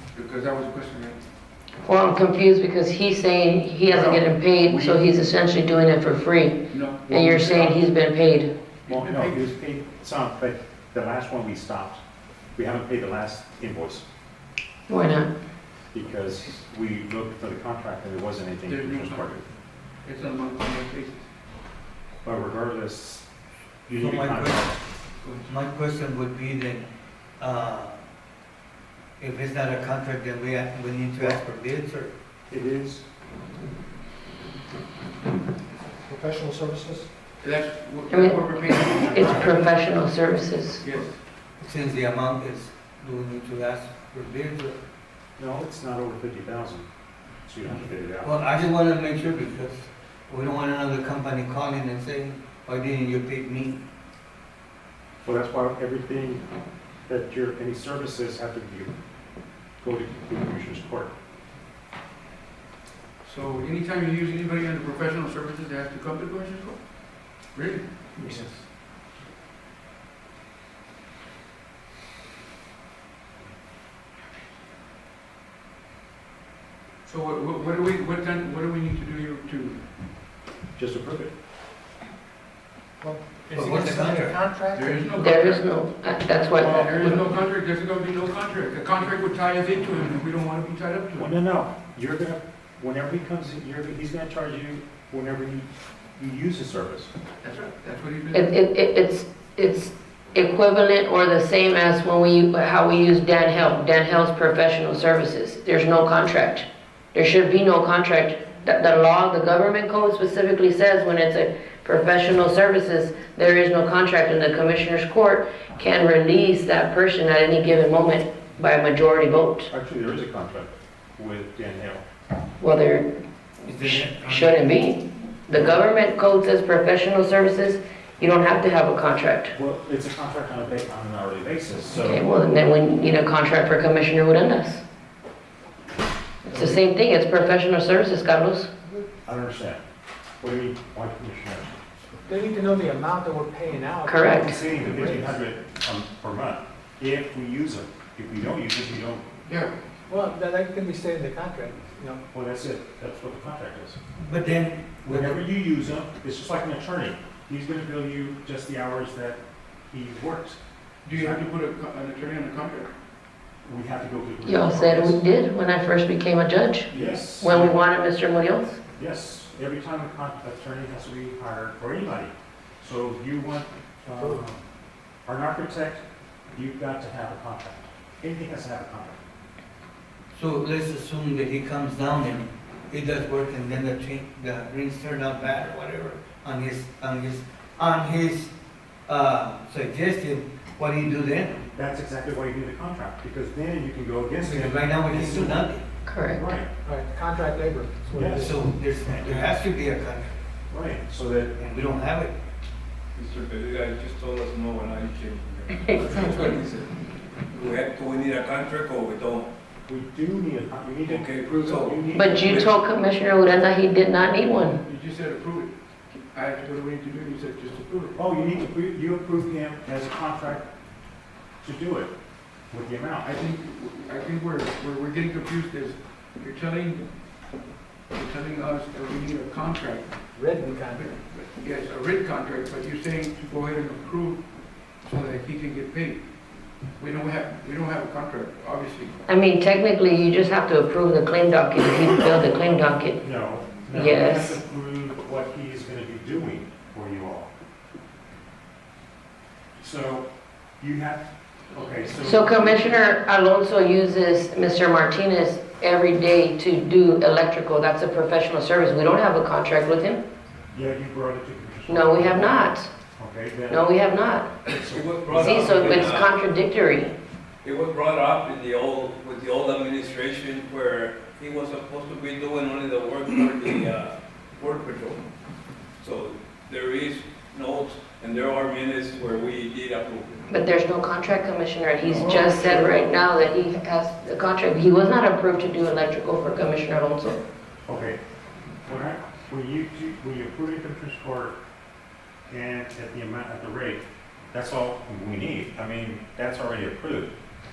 Because that was a question, right? Well, I'm confused because he's saying he hasn't gotten paid, so he's essentially doing it for free. No. And you're saying he's been paid. Well, no, he was paid some, but the last one we stopped, we haven't paid the last invoice Why not? because we looked for the contract and there wasn't anything. There's no which was part of it. It's on a month-to-month basis. But regardless, you So need a my contract. My question would be then, uh, if it's not a contract, then we have, we need to ask for bids or? It is, Professional services? That's what I mean, that's what we're paying. It's professional services. Yes, Since the amount is, do we need to ask for bids or? no, it's not over fifty thousand, so you don't have to bid it out. Well, I just wanted to make sure because we don't want another company calling and saying, why didn't you pick me? Well, that's why everything that your, any services have to be, go to the commissioner's court. so anytime you use anybody under professional services, they have to come to Commissioner's Court? Really? Yes. So what, what- what do we, what then, what do we need to do here to? Just approve it. But what's the contract? There is no. There is contract. no, uh, that's what, Well, There is no contract, there's gonna be no contract. The contract would tie us into him, and we don't wanna be tied up to Well, him. no, no, you're gonna, whenever he comes in, you're, he's gonna charge you whenever you, you use his service. That's right, that's what he's it, been. it, it- it's, it's equivalent or the same as when we, how we use Dan Hell. Dan Hell's professional services. There's no contract. There should be no contract. The, the law, the government code specifically says when it's a professional services, there is no contract and the commissioner's court can release that person at any given moment by a majority vote. Actually, there is a contract with Dan Hale. Well, there, Is there Sh- a contract? Shouldn't be. The government code says professional services, you don't have to have a contract. Well, it's a contract on a ba, on an hourly basis, Okay, so. well, and then we need a contract for Commissioner Urandez. It's the same thing, it's professional services, Carlos. I don't understand. What do you mean, why commissioner? They need to know the amount that we're paying out. Correct. I'm saying the fifteen hundred um, per month, if we use them. If we don't use it, we don't. Yeah, Well, that, that can be stated in the contract, you know. Well, that's it. That's what the contract is. But then, but Whenever then- you use them, it's just like an attorney. He's gonna bill you just the hours that he works. do you have to put a co- an attorney on the contract? We have to go to. the- Y'all said we did when I first became a judge, Yes. when we wanted Mr. Munoz. Yes, every time a con- attorney has to be hired for anybody. So if you want, um, an architect, you've got to have a contract. Anything has to have a contract. so let's assume that he comes down and he does work and then the train, the rings turn out bad or whatever on his, on his, on his, uh, suggestion, what do you do then? That's exactly why you need a contract, because then you can go against Because it. right now we can do nothing. Correct. Right, Right, contract labor. is what it is. So there's, there has to be a contract right, so that, and we don't have it. Mr. Pereira just told us no when I came here. That's what he said. We have, do we need a contract or we don't? we do need a, con- you need to. Okay, approve so- you need- But you told Commissioner Urandez he did not need one. You just said approve it. I have to, what do we need to do? You said just approve it. Oh, you need to, appro- you approve him as a contract to do it with the amount. I think, I think we're, we're, we're getting confused is, you're telling, you're telling us that we need a contract. Written contract. Yes, a written contract, but you're saying to go ahead and approve so that he can get paid. We don't have, we don't have a contract, obviously. I mean, technically, you just have to approve the claim docket, if you build the claim docket. No. no, you Yes. have to prove what he is gonna be doing for you all. So you have, okay, so. So Commissioner Alonso uses Mr. Martinez every day to do electrical, that's a professional service, we don't have a contract with him? Yeah, you brought it to Commissioner. No, we have not, Okay, then. no, we have not. It was brought See, up so in, it's uh, contradictory, It was brought up in the old, with the old administration where he was supposed to be doing only the work for the, uh, Border Patrol. So there is notes and there are minutes where we did approve it. but there's no contract, Commissioner, and he's just said right now that he has the contract, he was not approved to do electrical for Commissioner Alonso. Okay, when I, when you, do- when you approve it to Commissioner's court and at the amount, at the rate, that's all we need. I mean, that's already approved.